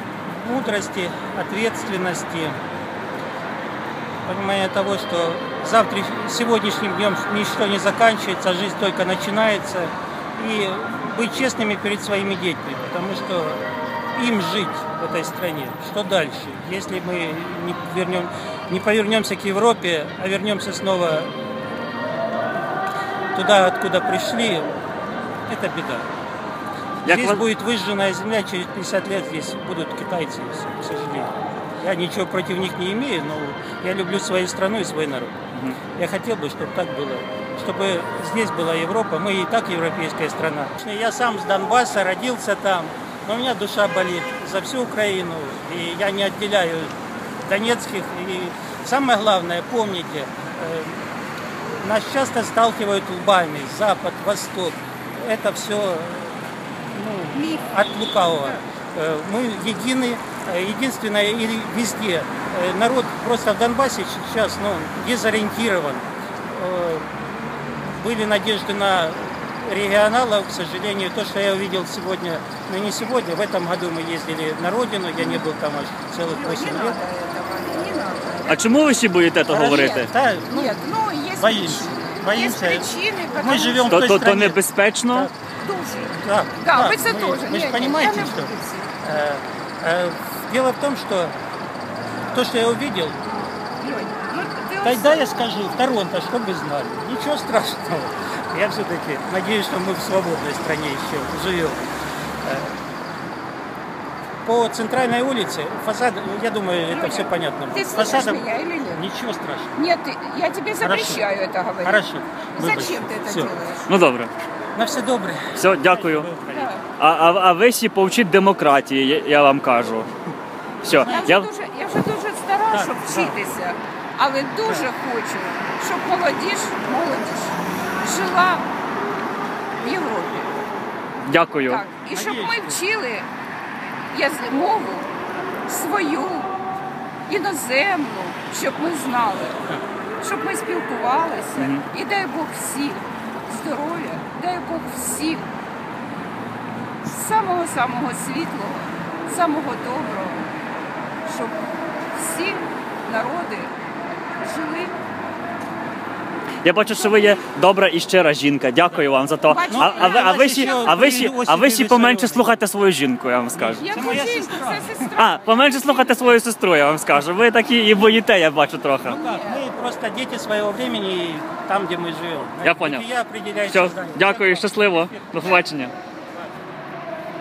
мудрости, ответственности, понимания того, что завтра, сегодняшним днем ничто не заканчивается, а жизнь только начинается, и быть честными перед своими детьми, потому что им жить в этой стране. Что дальше? Если мы не, вернем, не повернемся к Европе, а вернемся снова туда, откуда пришли, это беда. Як здесь ва- будет выжженная земля, через 50 лет здесь будут китайцы, к сожалению. Я ничего против них не имею, но я люблю свою страну и свой народ. Я хотел бы, чтобы так было. Чтобы здесь была Европа, мы и так европейская страна. Я сам с Донбасса, родился там, но у меня душа болит за всю Украину, и я не отделяю донецких. И самое главное, помните, э, нас часто сталкивают лбами, Запад, Восток. Это все ну, от лукавого. Э, Мы едины, э, единственное и везде. Народ просто в Донбассе сейчас ну, дезориентирован. Были надежды на регионалов, к сожалению, то, что я увидел сегодня, ну не сегодня, в этом году мы ездили на родину, я не был там аж целых 8 лет. А чему ви всі боїте то говорити? Та, ну, ну есть Боимся. причины. Есть а причины, Мы живем в То, той то, то стране. небезпечно? Дуже. Да, Да, вы это тоже. Вы же понимаете, что... э, э, дело в том, что то, что я увидел, тогда я скажу, в Торонто, чтобы знали, ничего страшного. Я все-таки надеюсь, что мы в свободной стране еще живем. Е, По центральной улице фасад, я думаю, это все понятно. Ты Фасадом... меня или нет? Ничего страшного. Нет, я тебе запрещаю Хорошо. это говорить. Хорошо. Вибачте. Зачем ты это Все. делаешь? Ну добре. На все добре. Все, дякую. А, а, а ви всі повчіть демократії, я, вам кажу. Все, Я вже я, дуже, я вже дуже стара, щоб вчитися, але дуже хочу, щоб молодіж, молодіж жила в Європі. дякую. Так. І щоб ми вчили мову свою, іноземну, щоб ми знали, щоб ми спілкувалися. І дай Бог всім здоров'я, дай Бог всім самого-самого світлого, самого доброго, щоб всі народи жили. Я бачу, що ви є добра і щира жінка. Дякую вам за то. Бачу, А, а, ви, а, ви, ще, а, ви, ще, а ви ще поменше слухайте свою жінку, я вам скажу. Я моя сестра. А, поменше слухайте свою сестру, я вам скажу. Ви такі і боїте, я бачу трохи. Ну мы просто дети своего времени там, где мы живем. Я понял. Я определяю Все, дякую, щасливо. До побачення.